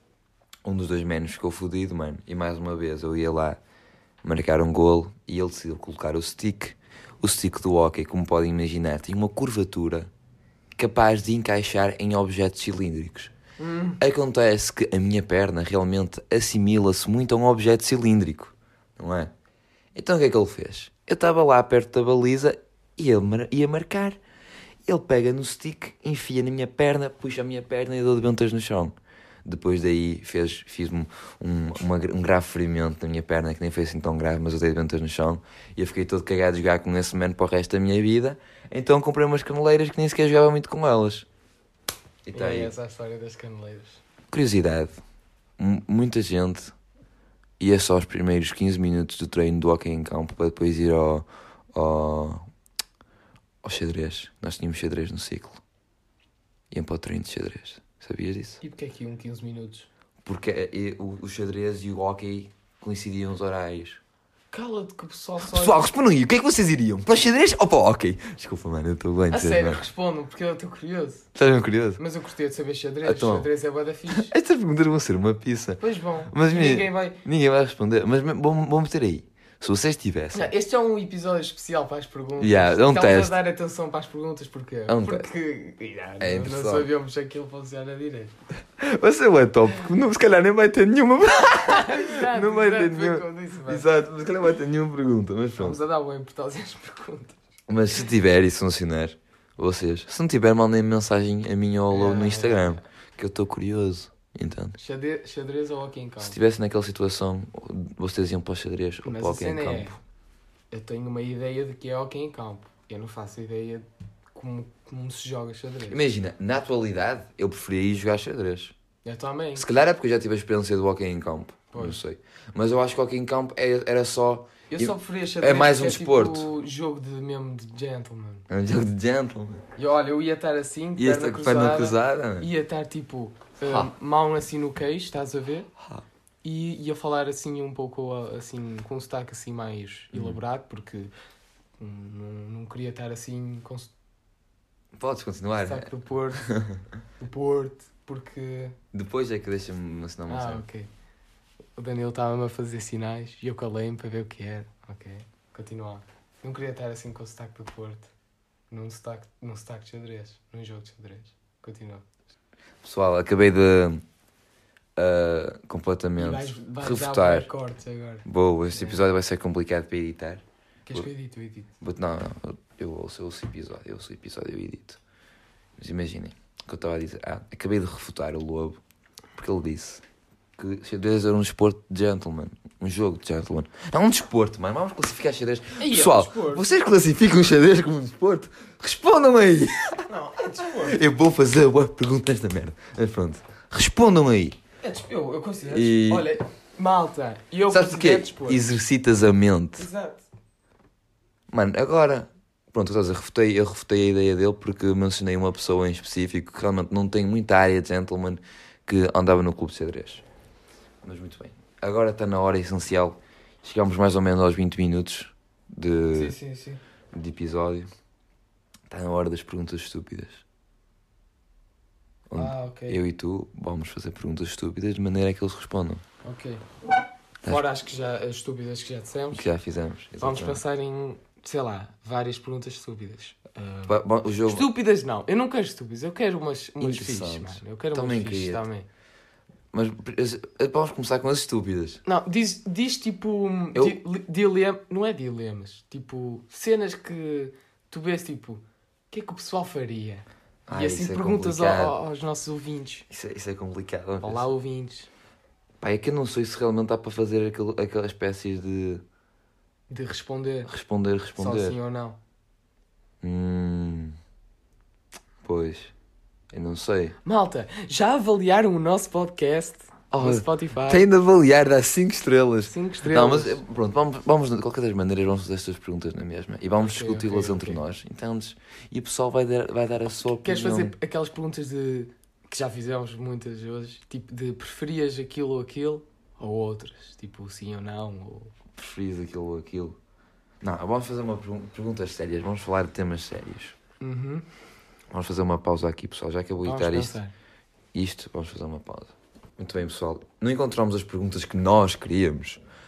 Um dos dois menos ficou fodido, mano. E mais uma vez eu ia lá marcar um golo e ele decidiu colocar o stick. O stick do hockey, como podem imaginar, tem uma curvatura capaz de encaixar em objetos cilíndricos. Hum. Acontece que a minha perna realmente assimila-se muito a um objeto cilíndrico, não é? Então o que é que ele fez? Eu estava lá perto da baliza e ele mar- ia marcar. Ele pega no stick, enfia na minha perna, puxa a minha perna e dou de bentas no chão. Depois daí fez, fiz-me um, uma gra- um grave ferimento na minha perna, que nem foi assim tão grave, mas eu dei de bentas no chão. E eu fiquei todo cagado de jogar com esse man para o resto da minha vida. Então comprei umas caneleiras que nem sequer jogava muito com elas. E E está aí. essa é a história das caneleiras. Curiosidade: M- muita gente ia só os primeiros 15 minutos do treino do hockey em campo para depois ir ao, ao, ao xadrez. Nós tínhamos xadrez no ciclo. Iam para o treino de xadrez. Sabias disso? E porquê aqui um 15 minutos? Porque eh, eh, o, o xadrez e o hockey coincidiam os horários. Cala-te que o pessoal só... Pessoal, respondam aí: o que é que vocês iriam? Para o xadrez ou para o hockey? Desculpa, mano, eu estou bem A sério, entusiasmado. respondam, porque eu estou curioso. Estás bem curioso? Mas eu gostaria de saber xadrez. Então. Xadrez é bué da fixe. Estas perguntas vão ser uma pizza. Pois bom, Mas me- ninguém vai... Ninguém vai responder, mas me- vão vão meter aí. Se vocês tivessem. Não, este é um episódio especial para as perguntas. Yeah, é um Estamos teste. a dar atenção para as perguntas porque, É um porque yeah, É não, não pessoal. sabíamos se aquilo funciona direito. Vai ser o top, porque não, se calhar nem vai ter nenhuma. Exato, Não vai exato, ter foi nenhum- quando disse, vai. Exato, mas se calhar vai ter nenhuma pergunta, mas pronto. Estamos a dar boa importância às perguntas. Mas se tiver e se funcionar, vocês, se não tiver, mandem mensagem a mim ou ao É. Lobo no Instagram, que eu estou curioso, entendes? Xadrez, xadrez ou aqui em campo? Se estivesse naquela situação, vocês iam para o xadrez ou Mas para o a hockey em cena é, campo. eu tenho uma ideia de que é hockey em campo. Eu não faço ideia de como, como se joga xadrez. Imagina, na atualidade, eu preferia ir jogar xadrez. Eu também. Se calhar é porque eu já tive a experiência do hockey em campo, não Pois. sei. Mas eu acho que o hockey em campo é- era só Eu E- só preferia xadrez mais porque um desporto. Tipo, jogo de mesmo de gentleman. é um jogo de gentleman. E olha, eu ia estar assim, E esta perna perna cruzada, cruzada, né? ia estar tipo, Ha. eh, mão assim no queixo, estás a ver? Ha. E ia falar assim um pouco ah, assim, com um sotaque assim mais elaborado, porque hum, não, não queria estar assim com Podes continuar. sotaque do Porto, do Porto, porque... Depois é que deixa-me assinar uma Ah, cena. ok. O Danilo estava-me a fazer sinais e eu calei-me para ver o que era. Ok, continuar. Não queria estar assim com o sotaque do Porto, num sotaque, num sotaque de xadrez, num jogo de xadrez. Continua. Pessoal, acabei de ah, E completamente vais- É. vais refutar. dar cortes agora. Boa, este episódio vai ser complicado para editar. Queres que eu edite? Eu edito. But não, não, eu ouço, eu ouço o episódio, eu ouço o episódio eu edito. Mas imaginem, o que eu estava a dizer. Ah, acabei de refutar o lobo porque ele disse que xadrez era um desporto de gentleman. Um jogo de gentleman. Não, um desporto, mano. Vamos classificar xadrez. Ei, é um Pessoal, desporto. vocês classificam xadrez como um desporto? Respondam aí! Não, é desporto. Eu vou fazer uma pergunta nesta merda. Mas pronto, respondam aí. É desporto. Eu, eu considero. E- Olha, malta, eu Sabes considero porquê? desporto. Exercitas a mente. Exato. Mano, agora. Pronto, estás a refutei, eu refutei a ideia dele porque mencionei uma pessoa em específico que realmente não tem muita área de gentleman que andava no clube de xadrez. Mas muito bem. Agora está na hora essencial. Chegámos mais ou menos aos 20 minutos Sim, de, sim, sim. de episódio. Está na hora das perguntas estúpidas. Onde Ah, ok. eu e tu vamos fazer perguntas estúpidas de maneira que eles respondam. Ok. Tá. Fora as que já, as estúpidas que já O dissemos, que já fizemos. vamos exatamente. pensar em, sei lá, várias perguntas estúpidas. Ah, Pá, bom, O jogo. Estúpidas não, eu não quero estúpidas, eu quero umas, umas fichas, Interessantes. mano. Eu quero Também umas fichas queria. também. Mas eh, vamos começar com as estúpidas. Não, diz, diz tipo. Eu- di- li- dilema, não é dilemas, tipo cenas que tu vês tipo. O que é que o pessoal faria? Ah, e assim isso é perguntas ao- complicado. ao- aos nossos ouvintes. Isso, é, isso é complicado. vamos ver Olá, se- ouvintes. Pá, é que eu não sei se realmente dá para fazer aquele, aquela espécie de De responder, responder, só responder. sim ou não. Hum, pois. Eu não sei. Malta, já avaliaram o nosso podcast Oh, no Spotify? Tem de avaliar, dá 5 estrelas. 5 Não, Ah. estrelas. mas eh, pronto, vamos, vamos de qualquer das maneiras vamos fazer estas perguntas na mesma e vamos Ok, discuti-las ok, entre ok. nós. Então, e o pessoal vai dar, vai dar a sua opinião. Queres fazer aquelas perguntas de que já fizemos muitas hoje? Tipo, de preferias aquilo ou aquilo? Ou outras? Tipo, sim ou não? Ou... Preferis aquilo ou aquilo? Não, vamos fazer uma pergun- perguntas sérias, vamos falar de temas sérios. Uhum. Vamos fazer uma pausa aqui, pessoal, já que eu vou Vamos editar isto, pensar. isto, vamos fazer uma pausa. Muito bem, pessoal. Não encontramos as perguntas que nós queríamos,